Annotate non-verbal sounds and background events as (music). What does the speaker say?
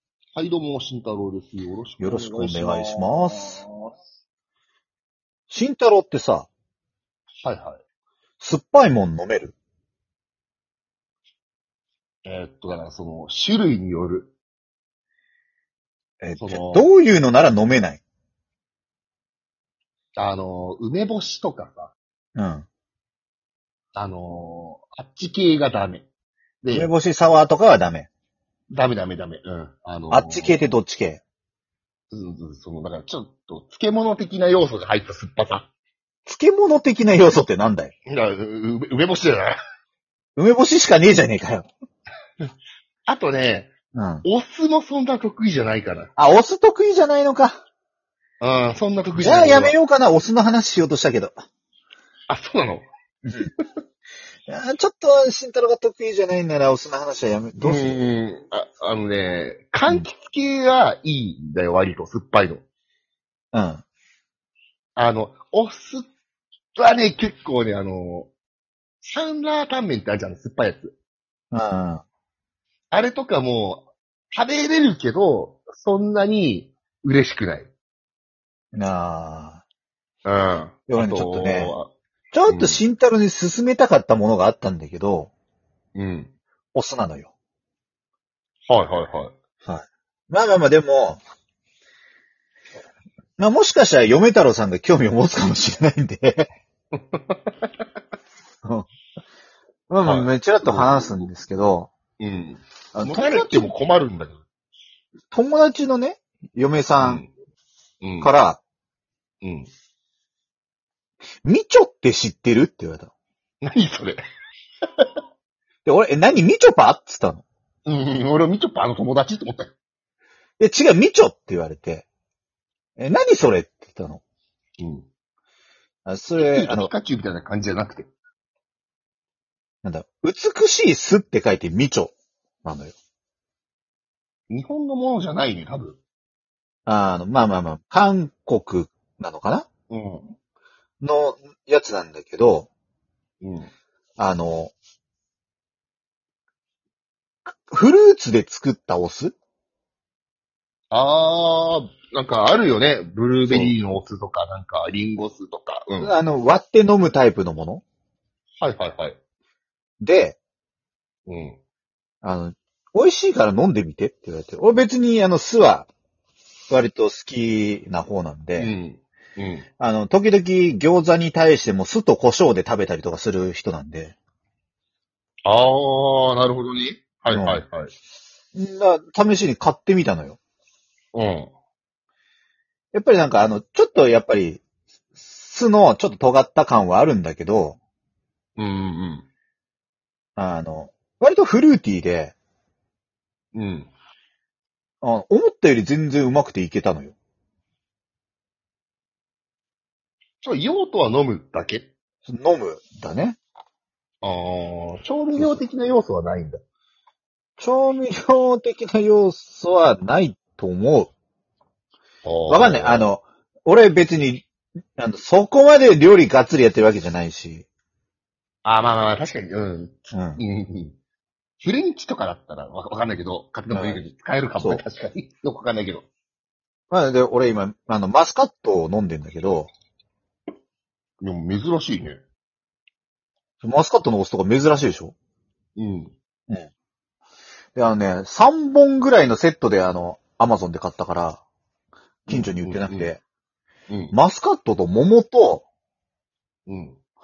はい、どうも、慎太郎です。よろしくお願いします。よろしくお願いします慎太郎ってさ、はいはい。酸っぱいもん飲めるえーっと、だからその、種類による。えーそのどういうのなら飲めないあの、梅干しとかさ、うん。あの、あっち系がダメ。梅で、干しサワーとかはダメ。ダメダメダメ。うん。あの、あっち系ってどっち系うんうんその、だからちょっと、漬物的な要素が入った酸っぱさ。漬物的な要素ってなんだよ。いや、う梅梅干しだよな。梅干ししかねえじゃねえかよ。あとね、うん。お酢もそんな得意じゃないかあ、お酢得意じゃないのか。ら。うん、そんな得意じじゃゃなあい。やめようかな、お酢の話しようとしたけど。あ、そうなのあーちょっと、慎太郎が得意じゃないなら、お酢の話はやめ、どうすうるん。あ、あのね、柑橘系はいいんだよ、割と、酸っぱいの。うん。あの、お酢はね、結構ね、あの、サンラータンメンってあるじゃん、酸っぱいやつ。うん。あれとかも、食べれるけど、そんなに嬉しくない。なあ。うん。あ要はねちょっとねはちょっと慎太郎に勧めたかったものがあったんだけど、うん。お酢なのよ。はいはいはい。まあまあまあ、でも、まあもしかしたら嫁太郎さんが興味を持つかもしれないん (laughs) で。うんまあまあ、はめちらっと話すんですけど、うん。あの持た友れて達も困るんだけど。友達のね、嫁さんうん。か。ら、うん。みちょって知ってるって言われたの。何それ。で、俺、え、何みちょぱって言ったの。うん。俺はみちょぱあの友達って思ったよ。で、違う、みちょって言われて、え、何それって言ったの。うん。あそれ、あピの、カチュウみたいな感じじゃなくて。なんだ、美しいすって書いてみちょなのよ。日本のものじゃないね、多分。あの、まあまあまあ、韓国なのかなうん。のやつなんだけど、うん。あの、フルーツで作ったお酢あー、なんかあるよね。ブルーベリーのお酢とか、なんかリンゴ酢とか。うん。はいあの、割って飲むタイプのものはいはい。で、うん。あの、美味しいから飲んでみてって言われて、俺別にあの酢は割と好きな方なんうで、ん。うん。あの、時々餃子に対しても酢と胡椒で食べたりとかする人なんで、あー、なるほどね。はいはいはい。な試しに買ってみたのよ。うん。やっぱりなんかあの、ちょっとやっぱり、酢のちょっと尖った感はあるんだけど、うんうんあの、割とフルーティーで、うん。うん。あの思ったより全然うまくていけたのよ。ちょ、用途は飲むだけ飲む、だね。あー、調味料的な要素はないんだ。調味料的な要素はないと思う。わわかんない。あ、の、俺別に、あの、そこまで料理がっつりやってるわけじゃないし。あー、まあまあまあ、確かに、うん。うんう。んうんフレンチとかだったらわわかんないけど、買ってもいいけど、使えるかもね、確かに。よくわかんないけど。まあ、で、俺今、あの、マスカットを飲んでんだけど、でも珍しいね。マスカットのお酢とか珍しいでしょうん。で、あのね、3本ぐらいのセットであの、アマゾンで買ったから、近所に売ってなくて、うんうんうん。マスカットと桃と、うん。